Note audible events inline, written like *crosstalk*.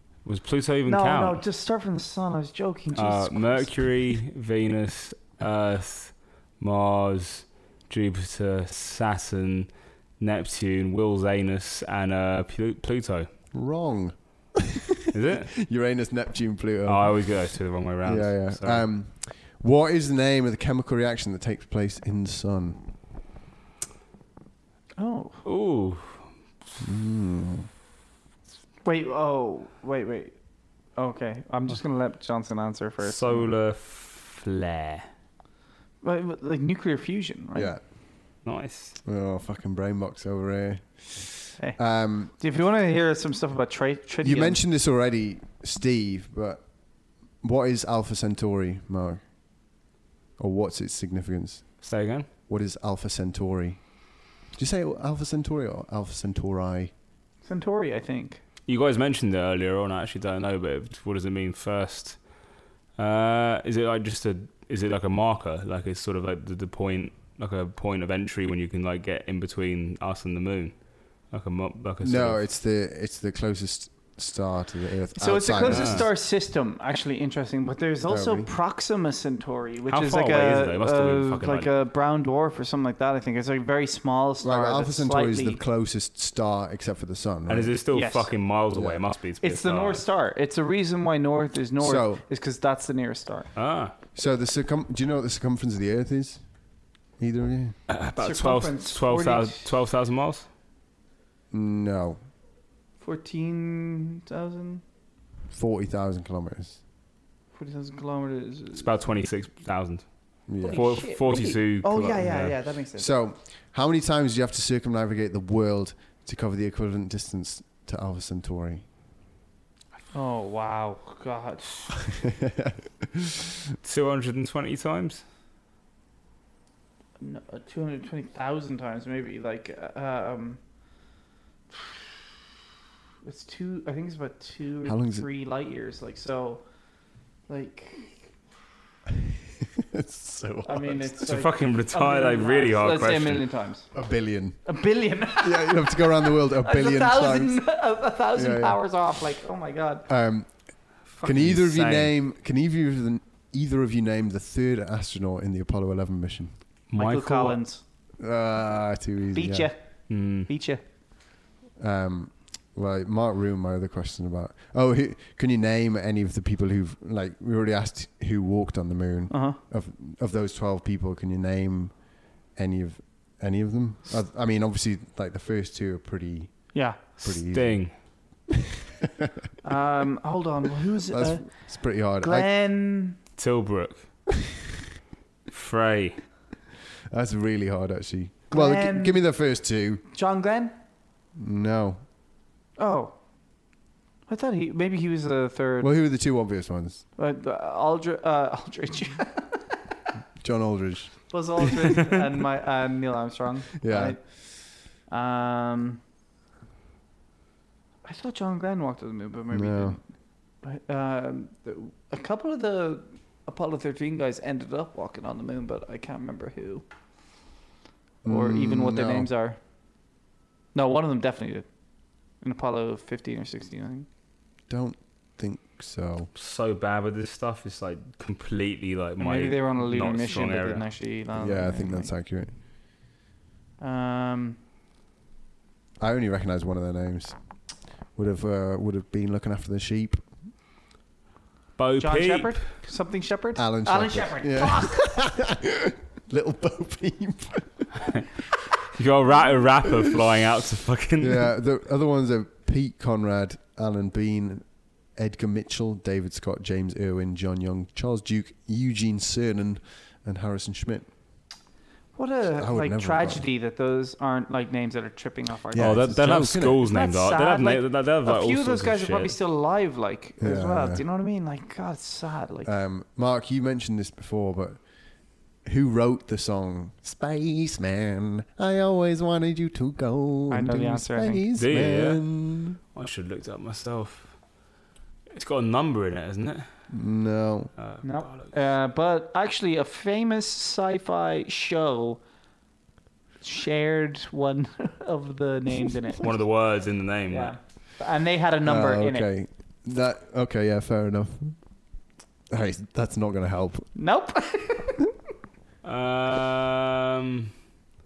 Was Pluto even No, no. count? Just start from the sun. I was joking. Jesus uh, Christ. Mercury, Venus, Earth, Mars, Jupiter, Saturn, Neptune, Will's anus, and uh, Plu- Pluto. Wrong. *laughs* Is it? *laughs* Uranus, Neptune, Pluto. oh, I always go to the wrong way around. yeah, yeah. Sorry. Um, what is the name of the chemical reaction that takes place in the sun? Oh Ooh, Hmm, wait. Oh wait. Wait. Okay. I'm just gonna let Johnson answer first. solar flare. Wait, wait, like nuclear fusion, right? Yeah. Nice. Oh, fucking brain box over here. Hey. Um, If you want to hear some stuff about tri- tritium, you mentioned this already, Steve, but what is Alpha Centauri, Mark? Or what's its significance? Say again. What is Alpha Centauri? Did you say Alpha Centauri or Alpha Centauri? Centauri, I think. You guys mentioned it earlier on. I actually don't know, but it- what does it mean first? Uh, is it like just a? Is it like a marker? Like it's sort of like the, the point, like a point of entry when you can like get in between us and the moon, like a mo- like a. sort No, of- it's the it's the closest star to the Earth. So it's the outside of closest Ah. us. star system, actually interesting. But there's Oh, also really? Proxima Centauri, which How is far like away a, is it? It must have been uh, fucking like like- a brown dwarf or something like that. I think it's like a very small Right, star. but Alpha that's Centauri is slightly- the closest star except for the sun. Right? and is it still Yes. fucking miles away? Yeah. It must be. to be It's a the star. North Star. It's the reason why North is North So- is because that's the nearest star. Ah, so the circum. Do you know what the circumference of the Earth is? Either of you? about Circumference, 12 12,000 40 12,000 miles. No, Fourteen thousand, forty thousand kilometers. forty thousand kilometers. It's about twenty six thousand. Yeah. Four, shit, Forty two. Oh yeah, yeah, yeah. That makes sense. So, how many times do you have to circumnavigate the world to cover the equivalent distance to Alpha Centauri? oh wow, God. Two hundred and twenty times. no, 220,000 times maybe like uh, um it's two i think it's about two How or long's it- three light years like so like *laughs* it's so i mean it's It's like a fucking retired, like million really times. hard let's say a question. million times a billion. a *laughs* billion yeah, you have to go around the world a *laughs* billion a times. thousand a, a thousand Yeah, yeah. powers off like oh my god Um, Fucking can either of you insane. name? Can either of the, either of you name the third astronaut in the Apollo Eleven mission? michael, Michael- collins Ah, too easy. beat yeah. ya Mm. beat ya Um, well, Mark ruined my other question about. Oh, who, can you name any of the people who've like we already asked who walked on the moon? uh-huh Of those twelve people, can you name any of any of them? I, I mean, obviously, like the first two are pretty. yeah Pretty easy. Sting. um hold on who is it That's uh, it's pretty hard. I, glenn Tilbrook. Frey. that's really hard, actually. Well, g- Glenn- give me the first two. john glenn No. Oh. I thought he maybe he was the third. Well, who are the two obvious ones? Uh, the Aldri- uh, *laughs* *laughs* Aldridge, John Aldridge. Buzz Aldridge, and my uh, Neil Armstrong. Yeah. Right. Um. I thought John Glenn walked to the moon, but maybe No. he didn't. But, um, the- a couple of the Apollo 13 guys ended up walking on the moon, but I can't remember who or even Mm, what their no. names are. No, one of them definitely did. In Apollo 15 or 16, I think. Don't think so. So bad with this stuff. It's like completely like And my. maybe they were on a lunar not mission strong but area. didn't actually land. yeah, I on the think moon, that's accurate. right? Um. I only recognise one of their names. Would have uh, would have been looking after the sheep. Bo John Peep. Shepherd? Something Shepherd? Alan Alan Shepherd. Shepherd. Yeah. *laughs* Little Bo Peep. You got a, ra- a rapper flying out *laughs* to fucking. yeah, the other ones are Pete Conrad, Alan Bean, Edgar Mitchell, David Scott, James Irwin, John Young, Charles Duke, Eugene Cernan, and Harrison Schmidt. What a I would never like have tragedy that those aren't like names that are tripping off our. Yeah, oh, tongues. they, it's a they'll have joke, innit? schools Isn't that named after. sad? They'll have, Like, na- they'll have like a few all of those sorts guys are shit. probably still alive, like as Yeah, well. yeah. Do you know what I mean? Like, God, it's sad. Like, Um, Mark, you mentioned this before, but who wrote the song Spaceman? I always wanted you to go. I know into the answer, I think. Do you, yeah? Spaceman. I should have looked it up myself. It's got a number in it, hasn't it? No. Uh, Nope. bollocks. uh, but actually, a famous sci-fi show shared one *laughs* of the names *laughs* in it. One of the words in the name. yeah, like- and they had a number Oh, okay. in it. That okay, yeah, fair enough. Hey, that's not going to help. Nope. Um,